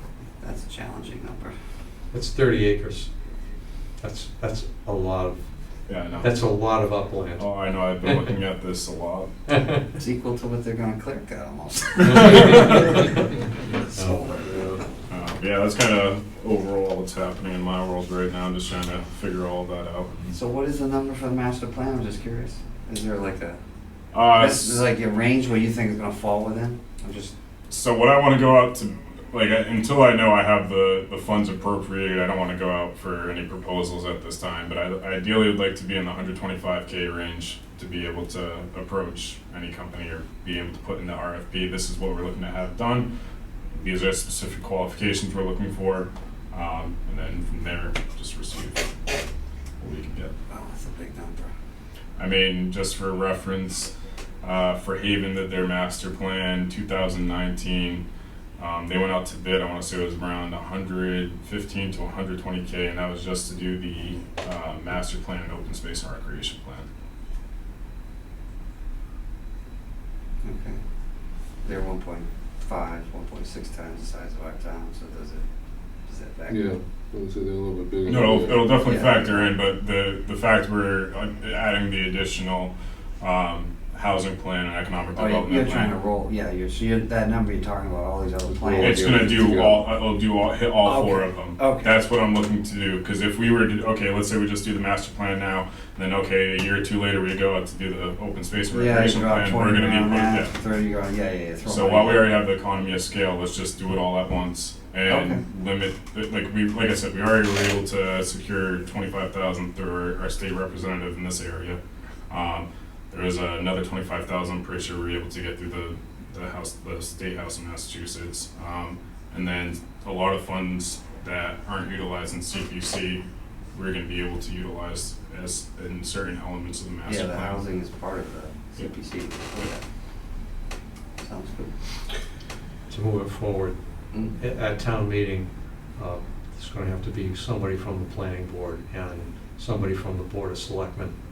That's a challenging number. that's thirty acres. That's, that's a lot of, Yeah, I know. that's a lot of upland. Oh, I know, I've been looking at this a lot. It's equal to what they're gonna clear cut almost. Oh, No. Uh, Yeah, that's kind of overall what's happening in my world right now, just trying to figure all that out. So what is the number for the master plan? I'm just curious. Is there like a, Uh, this is like your range where you think it's gonna fall within? I'm just, So what I want to go out to, like, I- until I know I have the, the funds appropriated, I don't want to go out for any proposals at this time. But I ideally would like to be in the 125K range to be able to approach any company or be able to put in the RFP, this is what we're looking to have done. These are specific qualifications we're looking for. Um, and then from there, just receive what we can get. oh, that's a big number. I mean, just for reference, uh, for Haven, that their master plan 2019, um, they went out to bid. I want to say it was around 115 to 120k, and that was just to do the uh, master plan and open space and recreation plan. Okay. They're one point five, one point six times the size of our town, so does it, does that factor? yeah, I'd say they're a little bit bigger. No, it'll, it'll definitely Yeah. factor in, but the the fact we're uh, adding the additional um, housing plan and economic Oh, development you- you're plan. trying to roll, yeah, you're, so you're, that number you're talking about, all these other It's plans. gonna do Yeah. all, uh, it'll do all, hit all four Okay. of them. Okay. That's what I'm looking to do, cause if we were to, okay, let's say we just do the master plan now, and then, okay, a year or two later, we go out to do the open space and Yeah, you recreation drop plan, we're twenty gonna be, grand on that, yeah. thirty grand, yeah, yeah, yeah. throw So money while we at it. already have the economy of scale, let's just do it all at once and limit, like we, like I said, we already were able to secure twenty-five thousand through our, our state representative in this area. Um, there was another twenty-five thousand, pretty sure we were able to get through the, the house, the state house in Massachusetts. Um, and then a lot of funds that aren't utilized in CPC, we're gonna be able to utilize as, in certain elements of the Yeah, master the plan. housing is part of the CPC. Sounds good. To move it forward, Mm. at, at town meeting, uh, there's gonna have to be somebody from the planning board and somebody from the board of selectmen